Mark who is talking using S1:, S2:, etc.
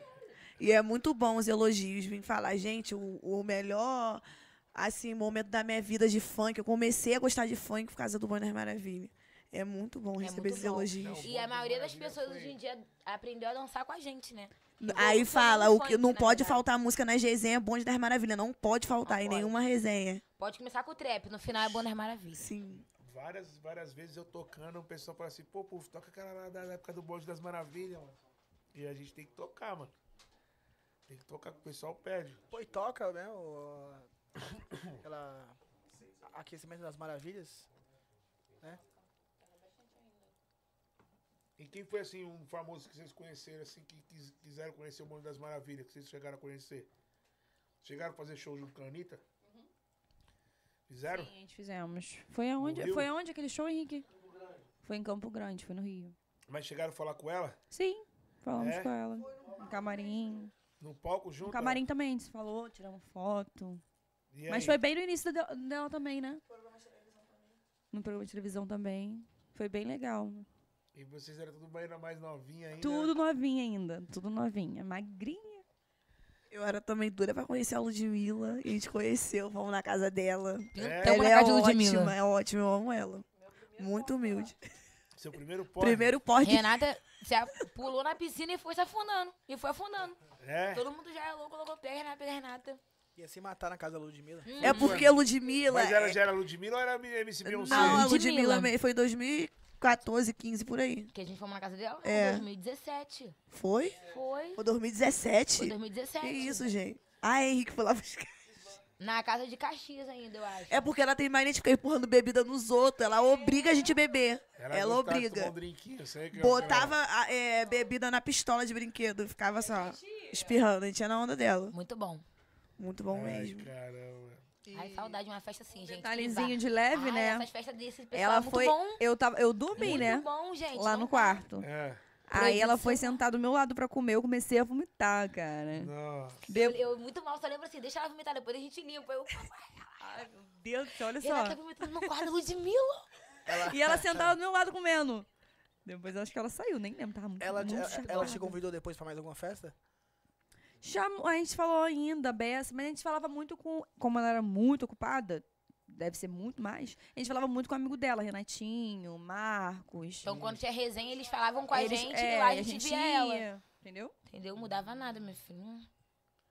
S1: E é muito bom os elogios vim falar, gente, o, o melhor assim momento da minha vida de funk, eu comecei a gostar de funk por causa do Banner Maravilha. É muito bom
S2: É
S1: receber
S2: muito
S1: esses
S2: bom.
S1: elogios.
S3: Não,
S2: E a maioria das
S3: Maravilha
S2: pessoas
S3: foi-
S2: hoje em dia aprendeu a dançar com a gente, né?
S1: Aí
S2: Evolução
S1: fala,
S2: do
S1: o que
S2: funk,
S1: não
S2: na
S1: pode
S2: verdade.
S1: faltar música nas resenhas é Bonde das Maravilhas, não pode faltar
S2: Não
S1: em
S2: pode.
S1: nenhuma resenha.
S2: Pode começar com o trap, no final é Bonas Maravilhas.
S1: Sim.
S3: Várias, várias vezes eu tocando, o pessoal fala assim, pô, Puf, toca aquela lá da época do Bonde das Maravilhas, mano. E a gente tem que tocar, mano. Tem que tocar que o pessoal pede.
S4: Pô, e toca, né? O, aquela. Aquecimento das Maravilhas.
S3: E quem foi, assim, um famoso que vocês conheceram, assim, que quis- quiseram conhecer o Bonde das Maravilhas, que vocês chegaram a conhecer? Chegaram a fazer show junto com a Anitta? Fizeram?
S5: Sim, a gente fizemos. Foi aonde?
S3: Rio?
S5: Foi aonde aquele show, Henrique? Foi em Campo Grande, foi no Rio.
S3: Mas chegaram a falar com ela?
S5: Sim, falamos
S3: É?
S5: com ela. No camarim.
S3: No palco junto?
S5: No camarim também, a gente falou, tiramos foto.
S3: Então tá. E
S5: Mas
S3: aí?
S5: foi bem no início da- dela também, né? No programa de televisão também. Foi bem legal.
S3: E vocês eram tudo baiana mais novinha ainda.
S5: Tudo novinha ainda. Tudo novinha. Magrinha.
S1: Eu era também dura pra conhecer a Ludmilla. E a gente conheceu, fomos na casa dela.
S3: É,
S2: Então,
S1: ela
S2: pra
S1: é
S2: casa de Ludmilla.
S1: ótima, é ótima, eu amo ela. Muito humilde.
S3: seu primeiro porre.
S1: Primeiro porte.
S2: Renata se a- pulou na piscina e foi se afundando. E foi afundando.
S3: É.
S2: Todo mundo já é louco, louco, pega Renata, pega Renata.
S4: Ia se matar na casa da Ludmilla.
S1: É porque a Ludmilla.
S3: Mas ela
S1: é-
S3: já era Ludmilla ou era MC Beyoncé?
S1: Não, Ah, a
S2: Ludmilla.
S1: Ludmilla me- foi em 2014, 15, por aí.
S2: Que a gente foi na casa dela
S1: É.
S2: em 2017.
S1: Foi?
S2: Foi.
S1: Foi 2017?
S2: Foi
S1: Que
S2: 2017.
S1: isso, gente? Ah, é Henrique foi lá buscar.
S2: Na casa de Caxias ainda, eu acho.
S1: É porque ela tem mania de ficar empurrando bebida nos outros. Ela obriga a gente a beber.
S3: Ela
S1: ela
S3: gostava de tomar
S1: obriga.
S3: Um drinquinho, isso aí que eu-
S1: Botava a, é, bebida na pistola de brinquedo. Ficava só espirrando. A gente ia na onda dela.
S2: Muito bom.
S1: Muito bom
S3: Ai,
S1: mesmo.
S3: caramba.
S2: Ai, saudade de uma festa assim, gente.
S5: Detalhezinho
S2: que
S5: de leve,
S2: Ai,
S5: né?
S2: Essas festas desse pessoal
S5: Ela
S2: é muito
S5: foi.
S2: bom.
S5: Eu, tava, eu dormi,
S2: muito
S5: né?
S2: bom, gente.
S5: Lá
S2: não
S5: no
S2: dá.
S5: quarto.
S3: É.
S5: Aí ela foi sentar do meu lado pra comer. Eu comecei a vomitar, cara.
S3: Nossa.
S2: Eu,
S5: Bebo...
S2: eu muito mal, só lembro assim, deixa ela vomitar, depois a gente limpa. Eu,
S5: Ai, meu Deus do céu, olha
S2: Renata
S5: só.
S2: vomitando no quarto, Ludmilla.
S5: E ela sentada do meu lado comendo. Depois acho que ela saiu, nem lembro. Tava muito,
S4: Ela,
S5: muito
S4: te- ela- ela
S5: chateada.
S4: te convidou depois pra mais alguma festa?
S5: Chamou- a gente falou ainda, Bessa, mas a gente falava muito com. Como ela era muito ocupada, deve ser muito mais. A gente falava muito com o amigo dela, Renatinho, Marcos.
S2: Então, quando tinha resenha, eles falavam com a
S5: Eles-
S2: gente
S5: é,
S2: e lá a gente, via ela.
S5: ia, Entendeu?
S2: Entendeu? Mudava nada, meu filho. Hum.